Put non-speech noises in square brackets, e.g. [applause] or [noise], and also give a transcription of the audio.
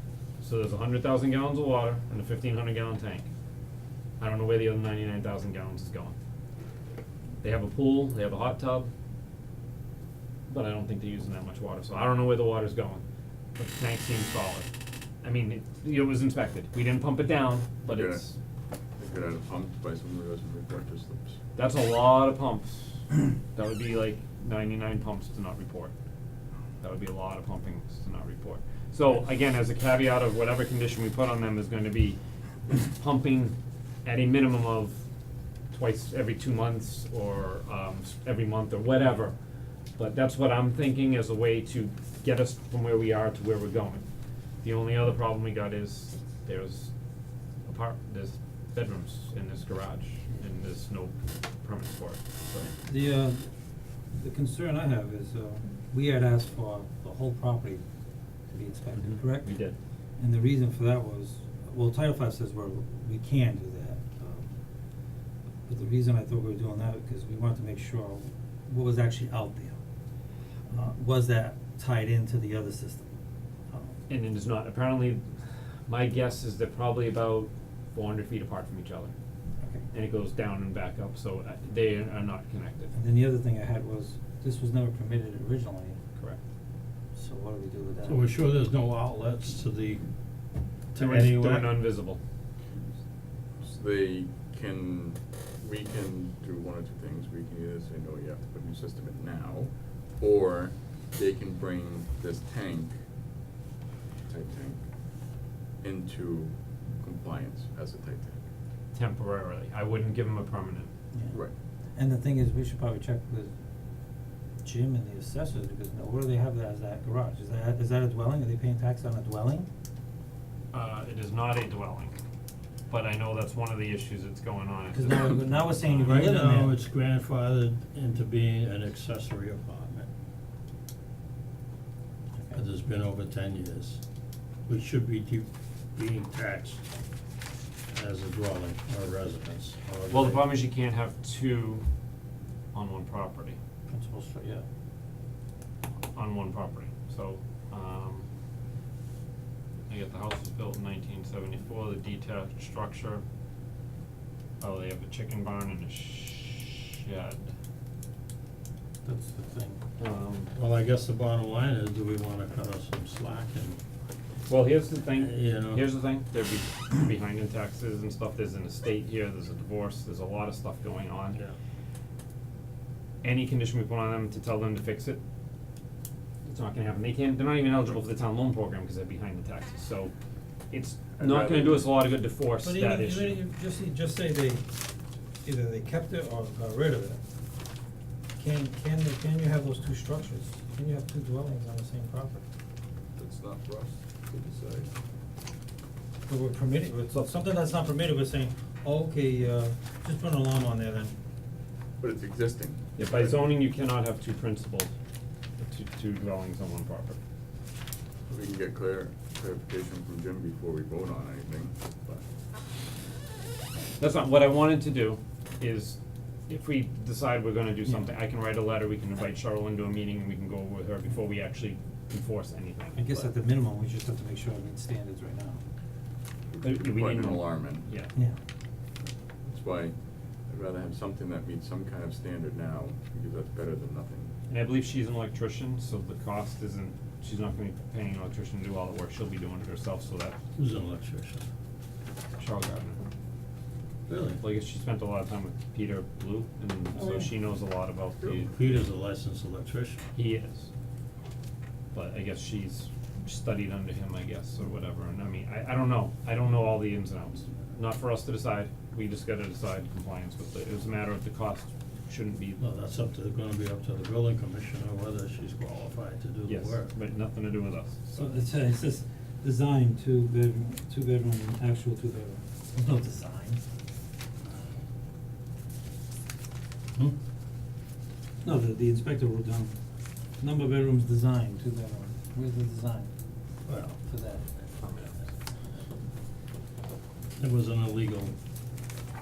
So there's hundred thousand gallons of water in a fifteen hundred gallon tank. I don't know where the other ninety-nine thousand gallons is going. They have a pool, they have a hot tub, but I don't think they're using that much water, so I don't know where the water's going. But the tank seems solid. I mean, it, it was inspected. We didn't pump it down, but Yeah. it's, They could add a pump by some of those reflector slips. that's a lot of pumps. [clears throat] That would be like ninety-nine pumps to not report. That would be a lot of pumpings to not report. So again, as a caveat of whatever condition we put on them is gonna be pumping at a minimum of twice every two months or um s- every month or whatever. But that's what I'm thinking as a way to get us from where we are to where we're going. The only other problem we got is there's apart, there's bedrooms in this garage and there's no permits for it, so. The, uh, the concern I have is, uh, we had asked for the whole property to be inspected, correct? Mm-hmm. We did. And the reason for that was, well, Title Five says we're, we can do that, um, but the reason I thought we were doing that, because we wanted to make sure what was actually out there. Uh, was that tied into the other system? Um, And it is not, apparently, my guess is they're probably about four hundred feet apart from each other. Okay. And it goes down and back up, so uh, they are not connected. And then the other thing I had was, this was never permitted originally, Correct. so what do we do with that? So we're sure there's no outlets to the, They're to in- any They're elec- non-visible. So They can, we can do one or two things, we can either say, no, you have to put a new system in now, or they can bring this tank, type tank, into compliance as a type tank. temporarily. I wouldn't give them a permanent. Yeah. Right. And the thing is, we should probably check with Jim and the assessors, because now where do they have that as that garage? Is that, is that a dwelling? Are they paying tax on a dwelling? Uh, it is not a dwelling, but I know that's one of the issues that's going on. is 'Cause that- now, now we're saying you can right live in there. now, it's grandfathered into being an accessory apartment. That has been over ten years, which should be de- being taxed as a dwelling or a residence, however Well, the they- problem is you can't have two on one property, Principal stru- yeah. on one property, so, um, I get the house was built in nineteen seventy-four, the detached structure. Oh, they have a chicken barn and a shed. That's the thing. Um, Well, I guess the bottom line is, do we wanna cut us some slack and, Well, here's the thing, You know. here's the thing, they're be- behind in taxes and stuff, there's an estate here, there's a divorce, there's a lot of stuff going on. yeah, Any condition we put on them to tell them to fix it, it's not gonna happen, they can't, they're not even eligible for the town loan program because they're behind the taxes, so it's I'd not rather- gonna do us a lot of good to force that issue. But even, even if, just, you just say they, either they kept it or got rid of it. Can, can, they- can you have those two structures? Can you have two dwellings on the same property? That's not for us to decide. But we're permitted, it's something that's not permitted, we're saying, okay, uh, just put an alarm on there then. But it's existing. Yeah, by zoning, you cannot have two principals, two, two dwellings on one property. We can get clar- clarification from Jim before we vote on anything, but. That's not, what I wanted to do is, if we decide we're gonna do Yeah. something, I can write a letter, we can invite Cheryl into a meeting, and we can go with her before we actually enforce anything. I guess but- at the minimum, we just have to make sure it meets standards right now. But could we put an didn't- alarm in. Yeah. That's why I'd rather have something that meets some kind of standard now, because that's better than nothing. And I believe she's an electrician, so the cost isn't, she's not gonna be paying an electrician to do all the work, she'll be doing it herself, so that, who's an electrician? Cheryl Gardner. Really? Like, she spent a lot of time with Peter Blue, and Oh, so yeah. she knows a lot about the, Peter's a licensed electrician. he is. But I guess she's studied under him, I guess, or whatever, and I mean, I, I don't know, I don't know all the ins and outs. Not for us to decide, we just gotta decide compliance with it, it was a matter of the cost shouldn't be, Well, that's up to, gonna be up to the building commissioner whether she's qualified to do yes, the work. but nothing to do with us, So it says, it says design, two bedroom, two bedroom, actual two bedroom. There's no design. Hmm? No, the, the inspector wrote down, number of bedrooms design, two bedroom. Where's the design Well, for that? it was an illegal